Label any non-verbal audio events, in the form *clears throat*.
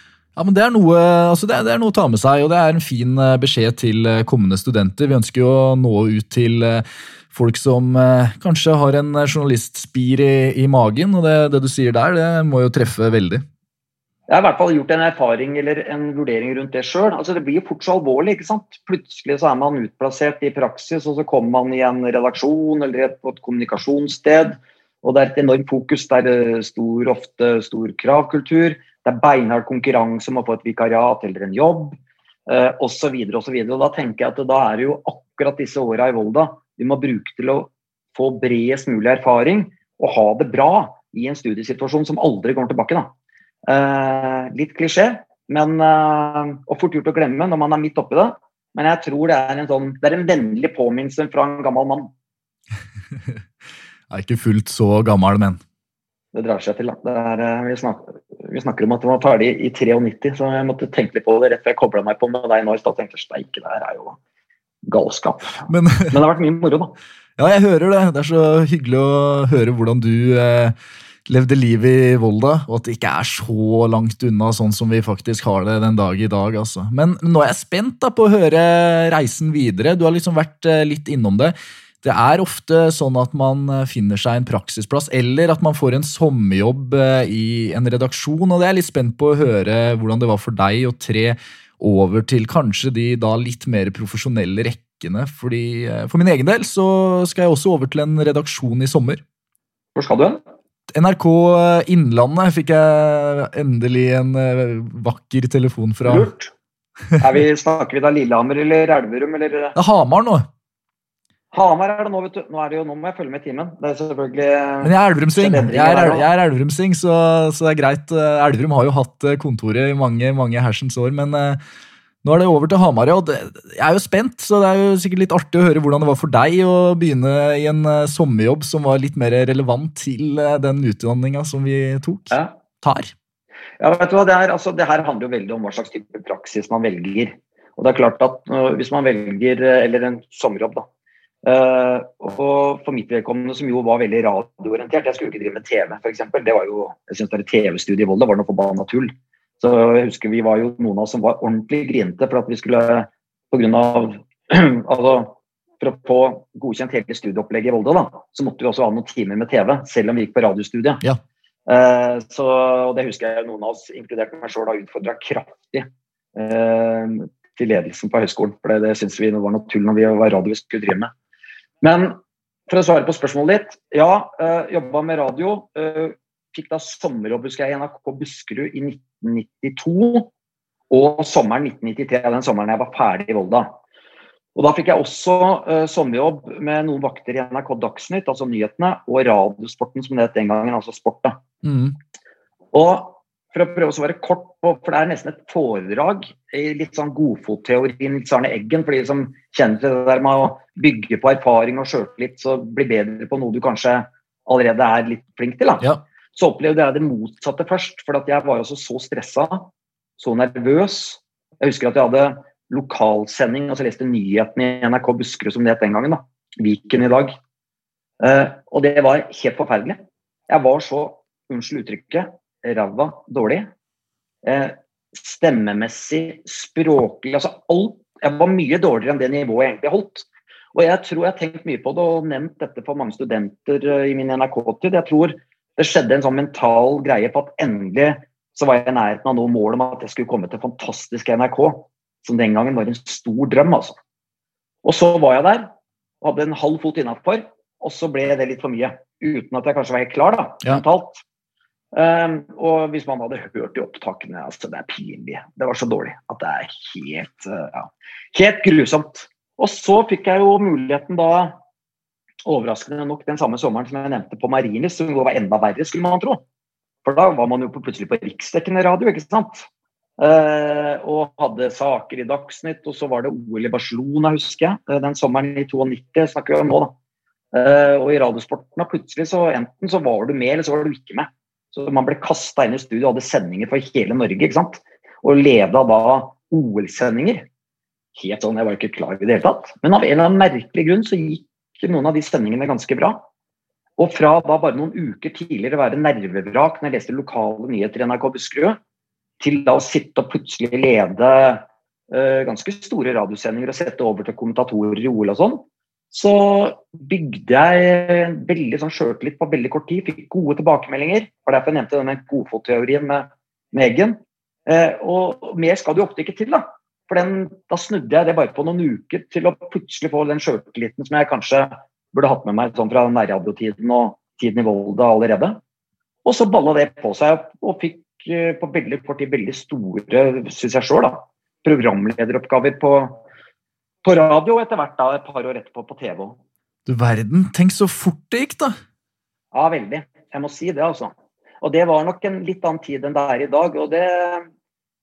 Ja, men det er, noe, altså det, er, det er, noe, å ta med seg, og det er en fin eh, beskjed til eh, kommende studenter. Vi ønsker jo å nå ut til eh, folk som kanskje har en journalistspir i, i magen, og det, det, du sier der, det må jo treffe veldig. Jeg har i hvert fall gjort en erfaring eller en vurdering rundt det sjøl. Altså, det blir jo fort så alvorlig. ikke sant? Plutselig så er man utplassert i praksis, og så kommer man i en redaksjon eller på et kommunikasjonssted. Og det er et enormt fokus. Det er stor, ofte stor kravkultur. Det er beinhard konkurranse om å få et vikariat eller en jobb eh, osv. osv. Da tenker jeg at da er det jo akkurat disse åra i Volda vi må bruke til å få bredest mulig erfaring og ha det bra i en studiesituasjon som aldri går tilbake. Eh, litt klisjé, men, eh, og fort gjort å glemme når man er midt oppi det. Men jeg tror det er en, sånn, det er en vennlig påminnelse fra en gammel mann. jeg *laughs* er ikke fullt så gammel, men det drar seg til. Er, eh, vi, snakker, vi, snakker, om at det var ferdig i 93, så jeg måtte tenke litt på det rett før jeg kobla meg på med deg nå i stad. tenkte steike, det her er jo galskap. Men, Men, det har vært mye moro, da. Ja, jeg hører det. Det er så hyggelig å høre hvordan du eh, levde livet i Volda, og at det ikke er så langt unna sånn som vi faktisk har det den dag i dag. Altså. Men nå er jeg spent da på å høre reisen videre. Du har liksom vært eh, litt innom det. Det er ofte sånn at man eh, finner seg en praksisplass, eller at man får en sommerjobb eh, i en redaksjon. og Det er jeg litt spent på å høre hvordan det var for deg og tre over til kanskje de da litt mer profesjonelle rekkene. fordi eh, For min egen del så skal jeg også over til en redaksjon i sommer. Hvor skal du hen? NRK Innlandet fikk jeg endelig en vakker telefon fra. Lurt. Vi, snakker vi da Lillehammer eller Elverum? Eller? Det er Hamar nå. Hamar er det nå, vet du. Nå, er det jo, nå må jeg følge med i timen. Det er selvfølgelig Men jeg er Elverumsing, jeg er, jeg er Elverumsing, så, så, det er greit. Eh, Elverum har jo hatt eh, kontoret i mange mange hersens år, men uh, nå er det over til Hamar. og det, Jeg er jo spent, så det er jo sikkert litt artig å høre hvordan det var for deg å begynne i en uh, sommerjobb som var litt mer relevant til uh, den utdanninga som vi tok. Ja. Tar. Ja, vet du hva, det, er, altså, det her handler jo veldig om hva slags type praksis man velger. Og det er klart at Hvis man velger, eller en sommerjobb, da, Uh, og for mitt vedkommende, som jo var veldig radioorientert Jeg skulle ikke drive med TV, f.eks. Det var jo, jeg synes det TV-studiet i Volda var noe forbanna tull. Så jeg husker vi var jo noen av oss som var ordentlig grinete for at vi skulle på grunn av *clears throat* altså, For å få godkjent hele studieopplegget i Volda, da, så måtte vi også ha noen timer med TV, selv om vi gikk på radiostudiet. Ja. Uh, så og det husker jeg noen av oss, inkludert meg sjøl, har utfordra kraftig uh, til ledelsen på høyskolen. For det, det syntes vi var noe tull når vi var radio vi skulle drive med. Men for å svare på spørsmålet ditt. Ja, uh, eh, jobba med radio. Uh, fikk da sommerjobb husker jeg, i NRK Buskerud i 1992. Og sommeren 1993, den sommeren jeg var ferdig i Volda. Og Da fikk jeg også uh, sommerjobb med noen vakter i NRK Dagsnytt, altså nyhetene, og Radiosporten, som det het den gangen, altså Sport. da. Mm. Og for å prøve å være kort på, for det er nesten et foredrag i litt sånn godfotteorien til Arne Eggen, for de som kjenner til det der med å bygge på erfaring og sjøltillit, så bli bedre på noe du kanskje allerede er litt flink til. da. Ja. Så opplevde jeg det motsatte først, for jeg var også så stressa, så nervøs. Jeg husker at jeg hadde lokalsending, og så leste nyhetene i NRK Buskerud som det het den gangen. da, Viken i dag. Uh, og det var helt forferdelig. Jeg var så, unnskyld uttrykket, ræva dårlig. Eh, stemmemessig, språklig altså alt. Jeg var mye dårligere enn det nivået jeg egentlig holdt. Og jeg tror jeg har tenkt mye på det og nevnt dette for mange studenter eh, i min NRK-tid. Jeg tror det skjedde en sånn mental greie på at endelig så var jeg i nærheten av noe mål om at jeg skulle komme til fantastiske NRK, som den gangen var en stor drøm, altså. Og så var jeg der, og hadde en halv fot innafor, og så ble det litt for mye. Uten at jeg kanskje var helt klar, da, Ja. Um, og hvis man hadde hørt i opptakene, altså det er pinlig. Det var så dårlig at det er helt, uh, ja, helt grusomt. Og så fikk jeg jo muligheten da, overraskende nok den samme sommeren som jeg nevnte på Marienlyst, som var enda verre, skulle man tro. For da var man jo plutselig på riksdekkende radio, ikke sant. Uh, og hadde saker i Dagsnytt, og så var det OL i Barcelona, husker jeg. eh, Den sommeren i 92 snakker vi om nå, da. Uh, og i Radiosporten, og plutselig så enten så var du med, eller så var du ikke med. Så man ble kasta inn i studio og hadde sendinger for hele Norge, ikke sant. Og leda da OL-sendinger. Helt sånn, jeg var ikke klar i det hele tatt. Men av en eller annen merkelig grunn så gikk noen av de sendingene ganske bra. Og fra da bare noen uker tidligere å være nervevrak når jeg leste lokale nyheter i NRK Buskerud, til da å sitte og plutselig lede uh, ganske store radiosendinger og sette over til kommentatorer i OL og sånn, så bygde jeg en veldig sånn sjøltillit på veldig kort tid. Fikk gode tilbakemeldinger. Det var derfor jeg nevnte denne godfotteorien med, med Eggen. Eh, og mer skal det jo ofte ikke til, da. For den, da snudde jeg det bare på noen uker til å plutselig få den sjøltilliten som jeg kanskje burde hatt med meg sånn fra nærradiotiden og tiden i Volda allerede. Og så balla det på seg, og fikk eh, på veldig kort tid veldig store, syns jeg sjøl, programlederoppgaver på, på radio, etter hvert da et par år etterpå på TV òg. Du verden, tenk så fort det gikk, da! Ja, veldig. Jeg må si det, altså. Og det var nok en litt annen tid enn det er i dag, og det,